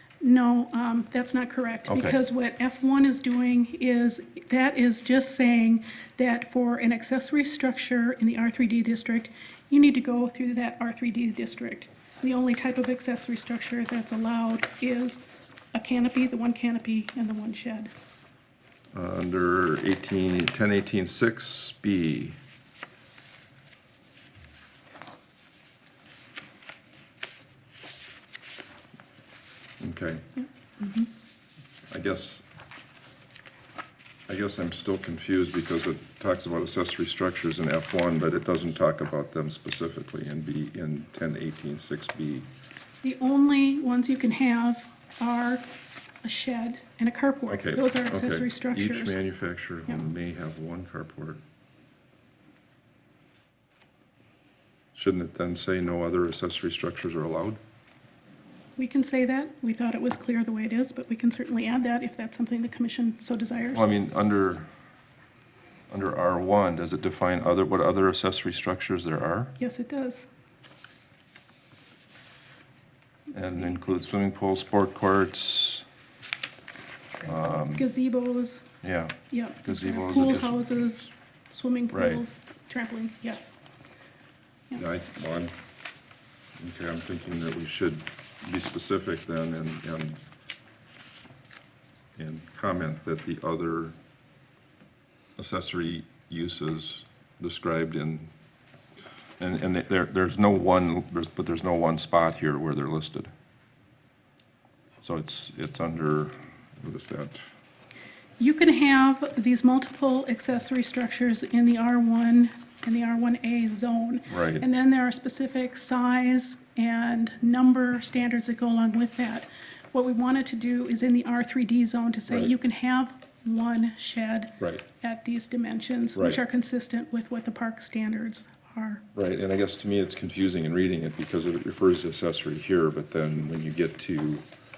No, um, that's not correct. Okay. Because what F1 is doing is, that is just saying that for an accessory structure in the R3D district, you need to go through that R3D district. The only type of accessory structure that's allowed is a canopy, the one canopy, and the one shed. Under 18, 1018-6B, okay. I guess, I guess I'm still confused because it talks about accessory structures in F1, but it doesn't talk about them specifically in B, in 1018-6B. The only ones you can have are a shed and a Okay. carport. Those are okay. accessory Each structures. manufacturer Yeah. home may have one carport. Shouldn't it then say no other accessory structures are allowed? We can say that. We thought it was clear the way it is, but we can certainly add that if that's something the commission so desires. Well, I mean, under, under R1, does it define other, what other accessory structures there are? Yes, it does. And includes swimming pools, sport courts, Gazebos, yeah. yep. Gazebos, Pool addition- houses, swimming Right. pools, trampolines, yes. Yeah, I, well, I'm, okay, I'm thinking that we should be specific then and, and, and comment that the other accessory uses described in, and, and there, there's no one, there's, but there's no one spot here where they're listed. So it's, it's under, what is that? You can have these multiple accessory structures in the R1 and the R1A zone. Right. And then there are specific size and number standards that go along with that. What we wanted to do is in the R3D zone to say Right. you can have one shed Right. at these dimensions, which Right. are consistent with what the park standards are. Right, and I guess to me, it's confusing in reading it because it refers to accessory here, but then when you get to